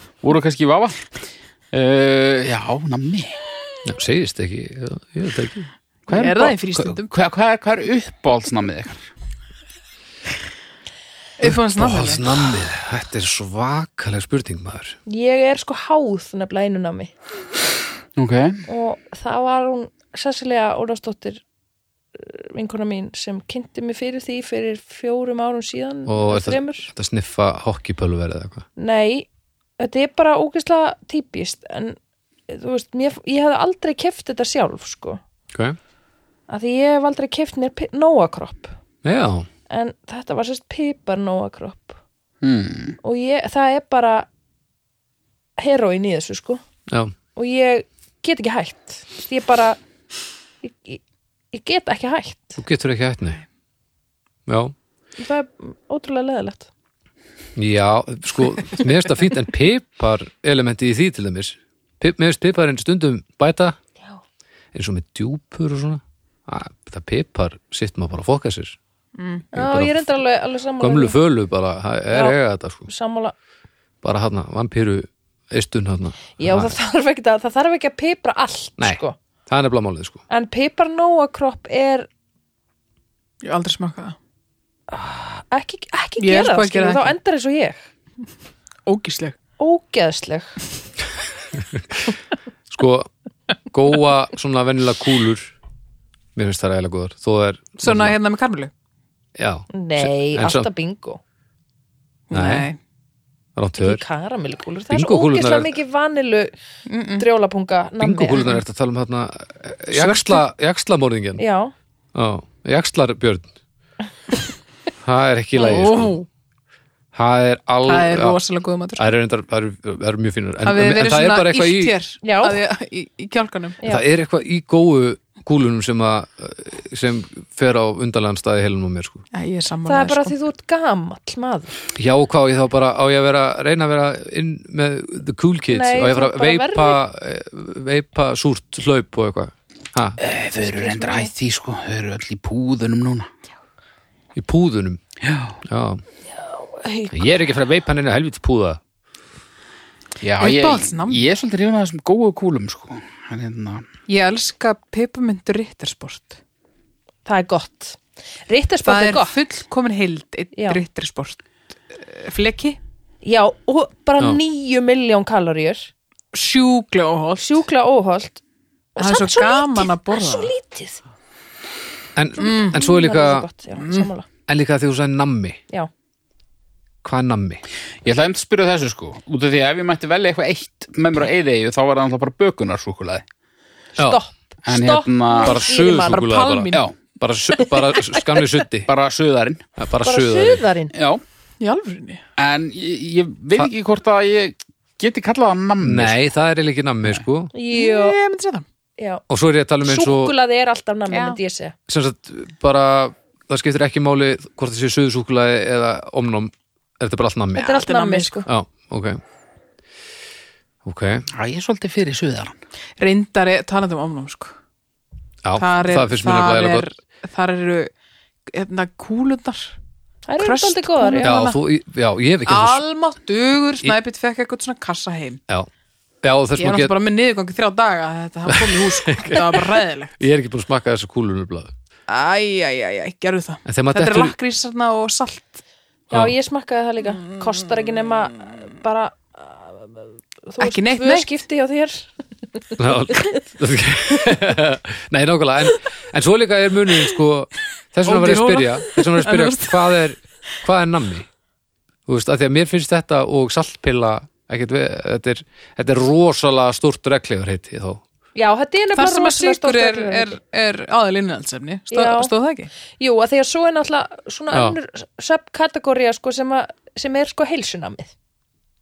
voru kannski í vafa uh, já, nammi Já, segist ekki Já, Ég veit ekki Hvað Er uppá- það í frístundum? Hvað, hvað, er- hvað er uppáhaldsnamið ykkar? uppáðans náttúrulega Bóðsnammið, þetta er svakaleg spurning maður Ég er sko háð nefnilega einu námi Ok, og það var hún Cecilia Ólafsdóttir eh, vinkona mín sem kynnti mig fyrir því fyrir fjórum árum síðan Og eða er það, þremur. þetta sniffa hokkipölver eða eitthvað Nei, þetta er bara ógeðslega típist en þú veist, mér, ég hefði aldrei keft þetta sjálf sko, okay. af því ég hef aldrei keft mér pi- nóakropp Já, en þetta var sérst pipar nóakropp hmm. og ég, það er bara heroin í þessu sko já, og ég get ekki hætt því ég bara ég, ég, ég get ekki hætt þú getur ekki hætt nei Já, það er ótrúlega leðilegt já, sko Mér finnst það fínt en pipar elementi í því til dæmis Pip, Mér finnst piparinn stundum bæta Já. eins og með djúpur og svona Æ, Það pipar sitt maður bara að fokka sér Já, ég er enda alveg, alveg sammála Gömlu því. fölu bara, það er Já. eiga þetta sko sammála, Bara hana, vampíru eistun hana já það þarf ekki að það þarf ekki að pipra allt Nei. sko. Það er nefnilega málið sko en pipar nóa kropp er Ég hef aldrei smakað það ekki, ekki Ég gera er það sko að gera skilur, það þá ekki. endar eins og ég Ógísleg ógeðsleg sko, góa svona venjulega kúlur mér finnst það eiginlega góðar þó það er, Svona hérna með karmelu já, nei, En svo- alltaf bingo Nei. rátt ekki höður karamellikúlur, það er svo Bingókúlurnar ógeðslega er- mikið vanilu drjólapunga nammi. bingokúlunar er að tala um hérna jaksla, jakslamorðingin já, já, jakslarbjörn það er ekki lægi sko. Ó, það er al Það er já, rosalega góð matur það er reyndar, það er, það er mjög fínur en, Það en, við en verið það er svona bara eitthvað ítt í hér Já. að því- í, í kjálkanum Já. það er eitthvað í góu kúlunum sem að sem fer á undanlegan staði heilum á mér sko. Já, Ég er sammála það er bara sko. því þú ert gamall maður já, hvað, á ég þá bara á ég að vera, reyna að vera inn með the cool kids Nei, og ég fara þú að bara veipa eh, veipa súrt hlaup og eitthvað ha, Eh, Þau eru reyndar að hætti sko, þau eru öll í púðunum núna í púðunum Já, já. ég er ekki að fara að veipa hann inn að helviti púða já ég, Uppáhaldsnám? ég er svolítið hrifin að þessum góðu kúlum sko. Hann hérna, Ég elska peppermyndu rittersport það er gott rittarsport Það er er gott fullkomin heild Já. rittersport eh, Fleki já, og bara Já. 9 miljón kaloríur Sjúklega óholt sjúkla óholt Það er Samt svo lítið, gaman það að er svo borða lítið en, en svo er líka, Mm, Það er svo gott, já, Mm. sammála en líka þegar þú sagði nammi Já, hvað er nammi? Ég ætlaði einmitt að spyrja þessu sko út af því að ef ég mætti velja eitthvað eitt með mér á eyðeyju þá var það alltaf bara bökunarsúkulaði Já, stopp, En stopp hérna, nú bara stýrir maður. suðsúkulega bara, palmín. Já, bara, su- bara skamni sutti bara söðarinn bara, bara Bara suðari suðarinn Já, Í alvörinni en ég, ég veit ekki hvort að ég geti kallað það nammi nei, það er eiginlega ekki nammi sko Jú, Ég myndi segja það já og svo er ég að tala um eins og Súkkulaði er alltaf nammi, Já. myndi ég segja sem sagt, bara, það skiptir ekki máli hvort það sé suðsúkulega eða omnum er þetta bara allt nammi? Þetta er allt þetta er nammi, nammi, sko. Já, ok Ok, já, Já, ég er svolítið fyrir suðaran. Reyndar er talandi um ofnám, sko. Þar, er, það finnst mér þar, nefnilega eiginlega er, þar eru hérna, kúlundar. Það eru Kröst svolítið góðar, já. gott kúlur. Já, þú, já, ég hef ekki þessu- Almátt dugur, snæpið fekk eitthvað svona kassa heim. Já, já og þess Ég var maður náttúrulega get bara með niðurgangi þrjá daga, þetta hafa komið í hús, sko. það var bara ræðilegt. Ég er ekki búin að smakka þessar kúlur með blaðu Æj, æj, æj, æj, gerðu það. En þegar maður Þetta er dettur- lakrísarna og salt. Já, Já. ég smakkaði það líka. Mm. Kostar ekki nema bara... uh, Þú Ekki neitt, tvö neitt. skipti hjá þér. Já, Nei, nákvæmlega en, en svo líka er munurinn sko, þess vegna var ég að Ódýr spyrja þess vegna var ég að En spyrja þú veist- hvað er, hvað er nammi þú veist, af því að mér finnst þetta og saltpilla ekkert, við- þetta, er, þetta er rosalega stórt reglegar heiti þó Já, þetta er Þar nefnilega sem að rosalega sigur stórt er, regluverk. er, er aðalinnaldsefni, Já. stóð það ekki? Jú, að því að svo er náttúrulega svona Já. önnur subkategória sko, sem, að- sem er sko heilsunamið.